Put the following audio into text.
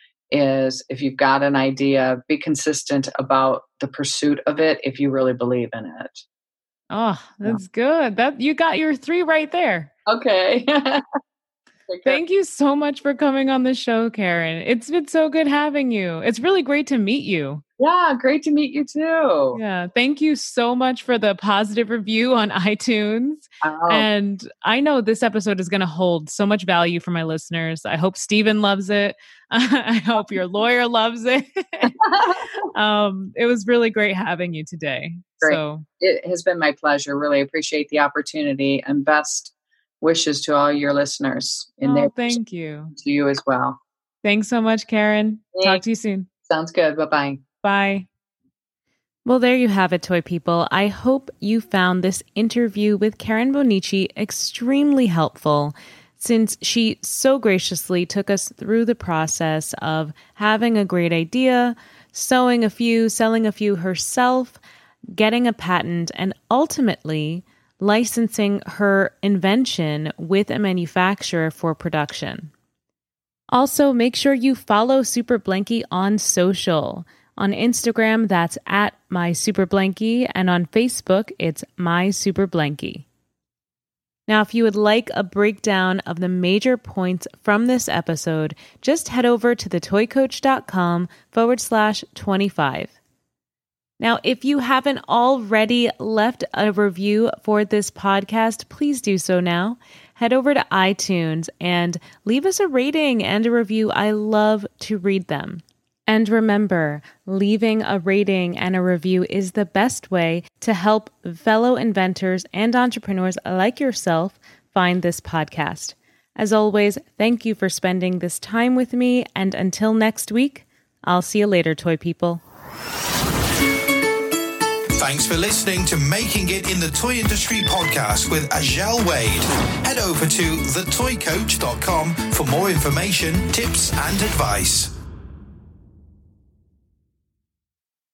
Is if you've got an idea, be consistent about the pursuit of it if you really believe in it. Oh, that's yeah. good. That you got your three right there. Okay. Thank you so much for coming on the show, Karen. It's been so good having you. It's really great to meet you. Yeah, great to meet you too. Yeah, thank you so much for the positive review on iTunes. Oh. And I know this episode is going to hold so much value for my listeners. I hope Stephen loves it. I hope your lawyer loves it. um, it was really great having you today. Great. So it has been my pleasure. Really appreciate the opportunity and best wishes to all your listeners in oh, there. Thank you. To you as well. Thanks so much, Karen. Thanks. Talk to you soon. Sounds good. Bye bye. Bye. Well, there you have it, toy people. I hope you found this interview with Karen Bonici extremely helpful since she so graciously took us through the process of having a great idea, sewing a few, selling a few herself, getting a patent, and ultimately licensing her invention with a manufacturer for production. Also, make sure you follow Super Blankie on social. On Instagram, that's at my super blankie, and on Facebook, it's my super blankie. Now, if you would like a breakdown of the major points from this episode, just head over to thetoycoach.com forward slash 25. Now, if you haven't already left a review for this podcast, please do so now. Head over to iTunes and leave us a rating and a review. I love to read them. And remember, leaving a rating and a review is the best way to help fellow inventors and entrepreneurs like yourself find this podcast. As always, thank you for spending this time with me, and until next week, I'll see you later, toy people. Thanks for listening to Making It in the Toy Industry podcast with Azhelle Wade. Head over to thetoycoach.com for more information, tips, and advice.